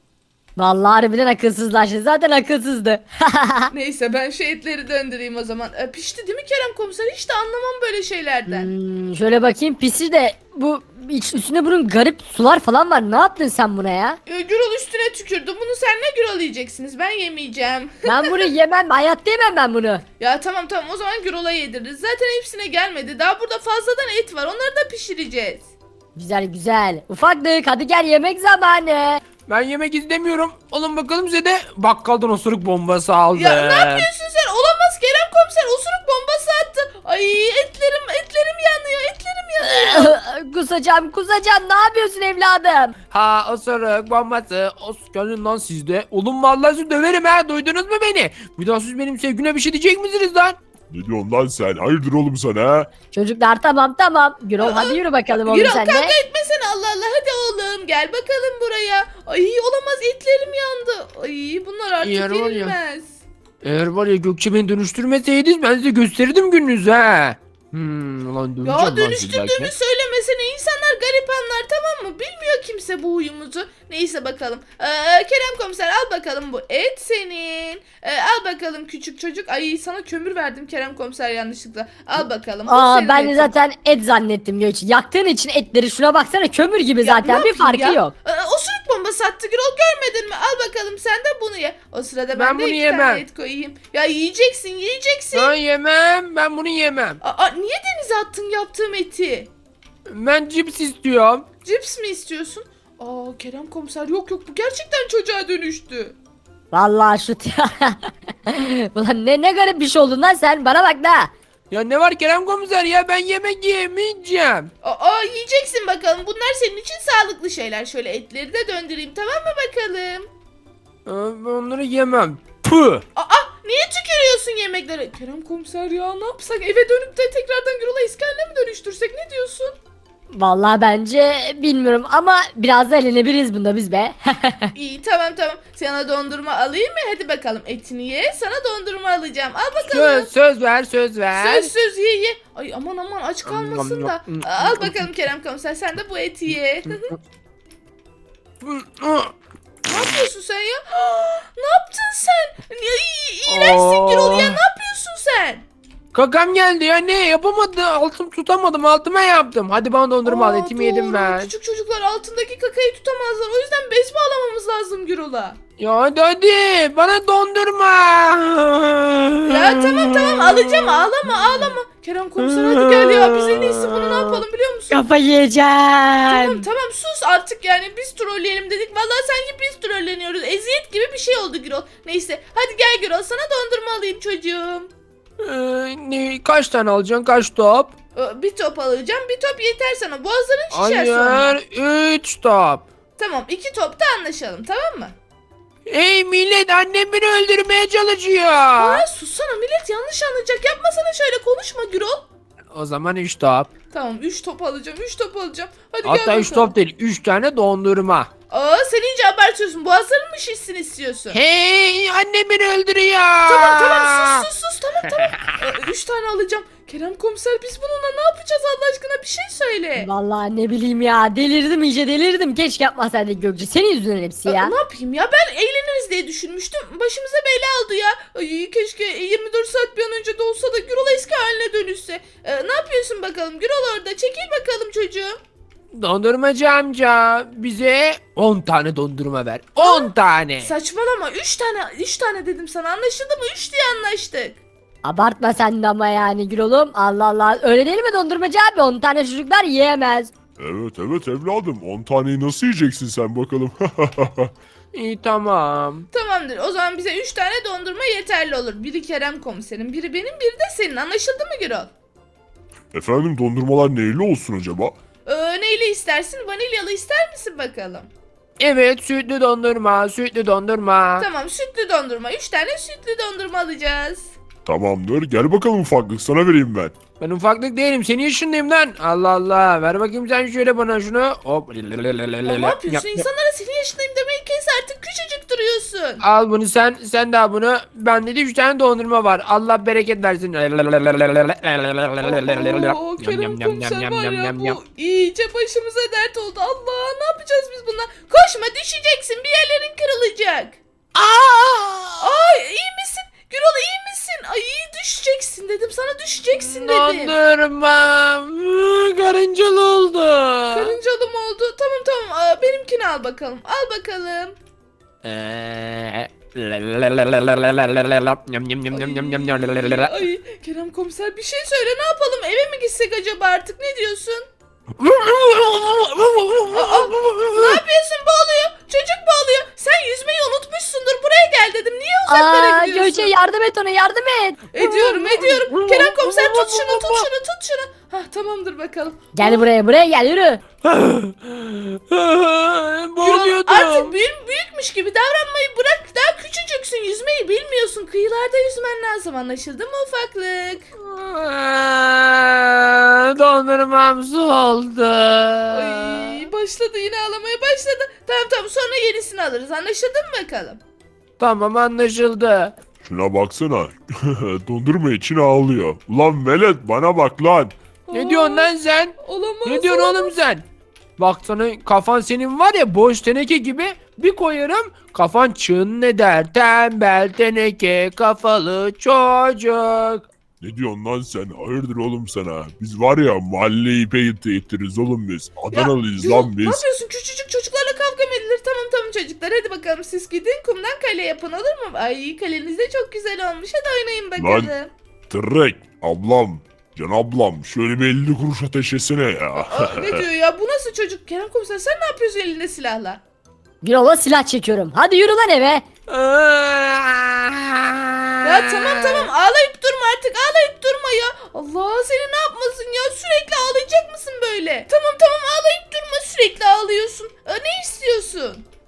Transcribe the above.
Vallahi harbiden akılsızlaştı. Zaten akılsızdı. Neyse ben şu etleri döndüreyim o zaman. Ee, pişti değil mi Kerem komiser? Hiç de anlamam böyle şeylerden. Hmm, şöyle bakayım pisi de bu iç- üstüne bunun garip sular falan var. Ne yaptın sen buna ya? Ee, Gürol üstüne tükürdü. Bunu sen ne Gürol yiyeceksiniz? Ben yemeyeceğim. Ben bunu yemem. Hayatta yemem ben bunu. ya tamam tamam o zaman Gürol'a yediririz. Zaten hepsine gelmedi. Daha burada fazladan et var. Onları da pişireceğiz. Güzel güzel. Ufaklık hadi gel yemek zamanı. Ben yemek istemiyorum. Alın bakalım size de bakkaldan osuruk bombası aldım. Ya ne yapıyorsun sen? Olamaz Kerem komiser osuruk bombası attı. Ay etlerim etlerim yanıyor. Etlerim yanıyor. kusacağım kusacağım. Ne yapıyorsun evladım? Ha osuruk bombası. Os gelin lan sizde. Oğlum vallahi sizi döverim ha. Duydunuz mu beni? Bir daha siz benim sevgime bir şey diyecek misiniz lan? Ne diyorsun lan sen? Hayırdır oğlum sana ha? Çocuklar tamam tamam. Gürol hadi yürü bakalım oğlum Gürol sen kavga de. etmesene Allah Allah. Hadi oğlum gel bakalım buraya. Ay olamaz etlerim yandı. Ay bunlar artık Yer var ya. yenilmez. Eğer var ya Gökçe beni dönüştürmeseydiniz ben size gösterirdim gününüzü ha. Hmm, ulan Ya lan dönüştürdüğümü sizlerken. söylemesene. İnsanlar garip anlar tamam mı? Bilmiyor kimse bu huyumuzu. Neyse bakalım. Ee, Kerem komiser al bakalım bu et senin. Ee, al bakalım küçük çocuk. Ay sana kömür verdim Kerem komiser yanlışlıkla. Al bakalım. bu Aa senin ben de etin. zaten et zannettim Gökçe. Yaktığın için etleri şuna baksana kömür gibi Ya ne zaten bir yapayım farkı ya? yok. Ee, osuruk bombası attı Gürol görmedin mi? Al bakalım sen de bunu ye. O sırada ben, Ben de bunu iki yemem. tane et koyayım. Ya yiyeceksin yiyeceksin. Ben yemem. Ben bunu yemem. Aa, niye denize attın yaptığım eti? Ben cips istiyorum. Cips mi istiyorsun? Aa Kerem komiser yok yok bu gerçekten çocuğa dönüştü. Vallahi şu Ulan ne ne garip bir şey oldun lan sen bana bak da. Ya ne var Kerem komiser ya ben yemek yemeyeceğim. Aa yiyeceksin bakalım. Bunlar senin için sağlıklı şeyler. Şöyle etleri de döndüreyim tamam mı bakalım? Ee, Ben onları yemem. Püh. Aa niye tükürüyorsun yemekleri? Kerem komiser ya ne yapsak? Eve dönüp de tekrardan Gürol'a iskeline mi dönüştürsek ne diyorsun? Vallahi bence bilmiyorum ama biraz da eğlenebiliriz bunda biz be. İyi tamam tamam. Sana dondurma alayım mı? Hadi bakalım etini ye. Sana dondurma alacağım. Al bakalım. Söz, söz ver söz ver. Söz söz ye ye. Ay aman aman aç kalmasın da. Al bakalım Kerem komiser sen de bu eti ye. ne yapıyorsun sen ya? ne yaptın sen? İğrençsin Gürol ya ne yapıyorsun sen? Kakam geldi ya ne yapamadı altım tutamadım altıma yaptım. Hadi bana dondurma al etimi yedim doğru. ben. Küçük çocuklar altındaki kakayı tutamazlar. O yüzden bez bağlamamız lazım Gürol'a. Ya hadi hadi bana dondurma. Ya tamam tamam alacağım ağlama ağlama. Kerem komiser hadi gel ya biz en iyisi bunu ne yapalım biliyor musun? Kafa yiyeceğim. Tamam tamam sus artık yani biz trolleyelim dedik. Vallahi sanki biz trolleniyoruz. Eziyet gibi bir şey oldu Gürol. Neyse hadi gel Gürol sana dondurma alayım çocuğum. Ee, ne, kaç tane alacaksın kaç top? Ee, Bir top alacağım bir top yeter sana. Boğazların şişer sonra. Hayır 3 top. Tamam iki topta anlaşalım tamam mı? Ey millet annem beni öldürmeye çalışıyor. Aa sussana millet yanlış anlayacak. Yapmasana şöyle konuşma Gürol. O zaman 3 top. Tamam 3 top alacağım 3 top alacağım. Hadi gel Hatta bakalım. 3 top değil 3 tane dondurma. Aa sen iyice abartıyorsun. Boğazların mı şişsin istiyorsun? Hey annem beni öldürüyor. Tamam tamam sus sus sus tamam tamam. Ee, üç tane alacağım. Kerem komiser biz bununla ne yapacağız Allah aşkına bir şey söyle. Vallahi ne bileyim ya delirdim iyice delirdim. Keşke yapmasaydık Gökçe. Senin yüzünden hepsi Aa, ya. ne yapayım ya ben eğleniriz diye düşünmüştüm. Başımıza bela oldu ya. Ay, keşke 24 saat bir an önce de olsa da Gürol eski haline dönüşse. Ee, ne yapıyorsun bakalım Gürol orada çekil bakalım çocuğum. Dondurmacı amca bize 10 tane dondurma ver. 10 tane. Saçmalama 3 tane 3 tane dedim sana anlaşıldı mı 3 diye anlaştık. Abartma sen de ama yani Gürol'um. Allah Allah. Öyle değil mi dondurmacı abi? 10 tane çocuklar yiyemez. Evet evet evladım 10 taneyi nasıl yiyeceksin sen bakalım. İyi tamam. Tamamdır o zaman bize 3 tane dondurma yeterli olur. Biri Kerem komiserin biri benim biri de senin anlaşıldı mı Gürol? Efendim dondurmalar neyli olsun acaba? Ee, neyle istersin? Vanilyalı ister misin bakalım? Evet sütlü dondurma, sütlü dondurma. Tamam sütlü dondurma. 3 tane sütlü dondurma alacağız. Tamamdır gel bakalım ufaklık sana vereyim ben. Ben ufaklık değilim. Senin yaşındayım lan. Allah Allah. Ver bakayım sen şöyle bana şunu. Hop. Ne yapıyorsun? İnsanlara senin yaşındayım demeyi kes artık küçücük duruyorsun. Al bunu sen, sen de al bunu. Bende de 3 tane dondurma var. Allah bereket versin. Oo, Kerem komiser var ya bu iyice başımıza dert oldu. Allah ne yapacağız biz bununla? Koşma düşeceksin bir yerlerin kırılacak. Ay iyi misin? Gürol iyi misin? Ay iyi düşeceksin dedim sana düşeceksin dedim. Dondurma. Karıncalı oldu. Karıncalı mı oldu? Tamam tamam Aa, benimkini al bakalım. Al bakalım. Ay Kerem komiser bir şey söyle ne yapalım eve mi gitsek acaba artık ne diyorsun? Ne yapıyorsun boğuluyor çocuk boğuluyor sen yüzmeyi unutmuşsundur buraya gel dedim niye uzaklara Aa gidiyorsun? Gökçe yardım et ona yardım et. Ediyorum ediyorum Kerem komiser tut şunu tut şunu tut şunu. Hah tamamdır bakalım. Gel buraya buraya gel yürü. Boğuluyordum. artık büyük, büyükmüş gibi davranmayı bırak daha küçücüksün yüzmeyi bilmiyorsun kıyılarda yüzmen lazım anlaşıldı mı ufaklık? Dondurmam su oldu. Ay başladı yine ağlamaya başladı. Tamam tamam sonra yenisini alırız anlaşıldı mı bakalım? Tamam anlaşıldı. Şuna baksana. Dondurma için ağlıyor. Ulan velet bana bak lan. Ne diyorsun lan sen? Olamaz. Ne diyorsun oğlum sen? Bak sana kafan senin var ya boş teneke gibi bir koyarım kafan çın eder tembel teneke kafalı çocuk. Ne diyorsun lan sen? Hayırdır oğlum sana? Biz var ya mahalleyi ipe ittiririz oğlum biz. Adanalıyız Gürol, lan Ne biz. yapıyorsun? Küçücük çocuklarla kavga mı edilir? Tamam tamam çocuklar hadi bakalım siz gidin kumdan kale yapın olur mu? Ay kaleniz de çok güzel olmuş. Hadi oynayın bakalım. Tırrek, ablam, can ablam şöyle bir 50 kuruş ateşlesene ya. Aa, ne diyor ya? Bu nasıl çocuk? Kerem komiser sen ne yapıyorsun elinde silahla? Gürol'a silah çekiyorum. Hadi yürü lan eve. Ya tamam tamam ağlayıp durma artık ağlayıp durma ya. Allah seni ne yapmasın ya sürekli ağlayacak mısın böyle? Tamam tamam ağlayıp durma sürekli ağlıyorsun. Aa, ne istiyorsun?